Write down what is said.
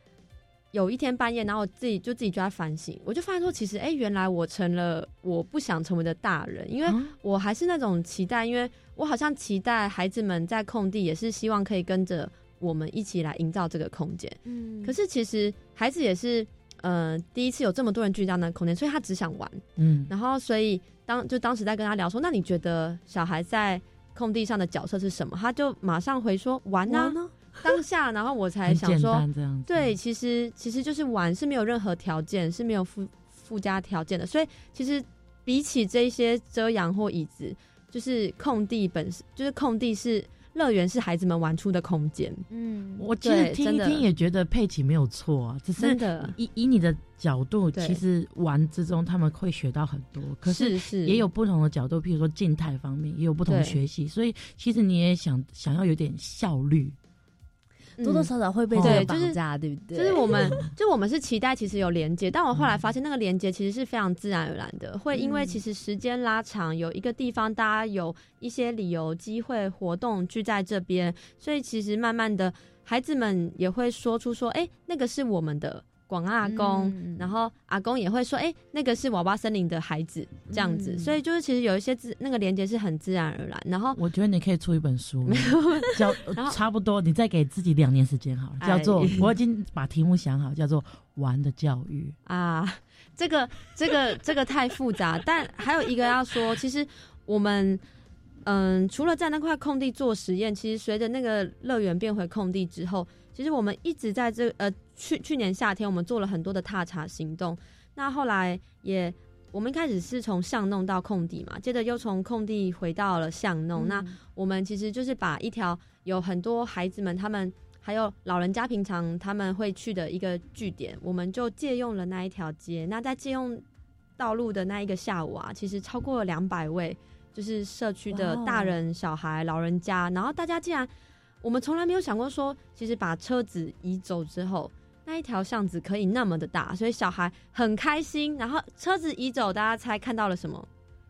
有一天半夜，然后我自己就自己就在反省，我就发现说，其实哎、原来我成了我不想成为的大人，因为啊我还是那种期待，因为我好像期待孩子们在空地也是希望可以跟着我们一起来营造这个空间。嗯可是其实孩子也是，呃，第一次有这么多人聚在那个空间，所以他只想玩。嗯然后所以当就当时在跟他聊说，那你觉得小孩在空地上的角色是什么？他就马上回说玩啊。呢？当下，然后我才想说，单这样。对，其实其实就是玩是没有任何条件，是没有附附加条件的。所以其实比起这些遮阳或椅子，就是空地本身，就是空地是乐园，是孩子们玩出的空间。嗯，我其实听一听也觉得佩奇没有错啊，只是以以你的角度，其实玩之中他们会学到很多，可是也有不同的角度，譬如说静态方面也有不同的学习，所以其实你也想想要有点效率，多多嗯少少会被绑架，对不对？就是我们，就我们是期待其实有连接，但我后来发现那个连接其实是非常自然而然的，会因为嗯。其实时间拉长，有一个地方大家有一些理由、机会、活动聚在这边，所以其实慢慢的孩子们也会说出说，哎、那个是我们的广阿公，嗯。然后阿公也会说，哎、那个是娃娃森林的孩子，这样子，嗯。所以就是其实有一些自那个连接是很自然而然，然后我觉得你可以出一本书，叫差不多，你再给自己两年时间好了，叫做哎。我已经把题目想好，叫做玩的教育。啊，这个这个这个太复杂，但还有一个要说，其实我们嗯，除了在那块空地做实验，其实随着那个乐园变回空地之后，其实我们一直在这呃去去年夏天我们做了很多的踏查行动，那后来也。我们一开始是从巷弄到空地嘛，接着又从空地回到了巷弄。那我们其实就是把一条有很多孩子们他们还有老人家平常他们会去的一个据点，我们就借用了那一条街。那在借用道路的那一个下午啊，其实超过了两百位，就是社区的大人、小孩、老人家，然后大家竟然，我们从来没有想过说，其实把车子移走之后。那一条巷子可以那么的大，所以小孩很开心。然后车子移走，大家猜看到了什么？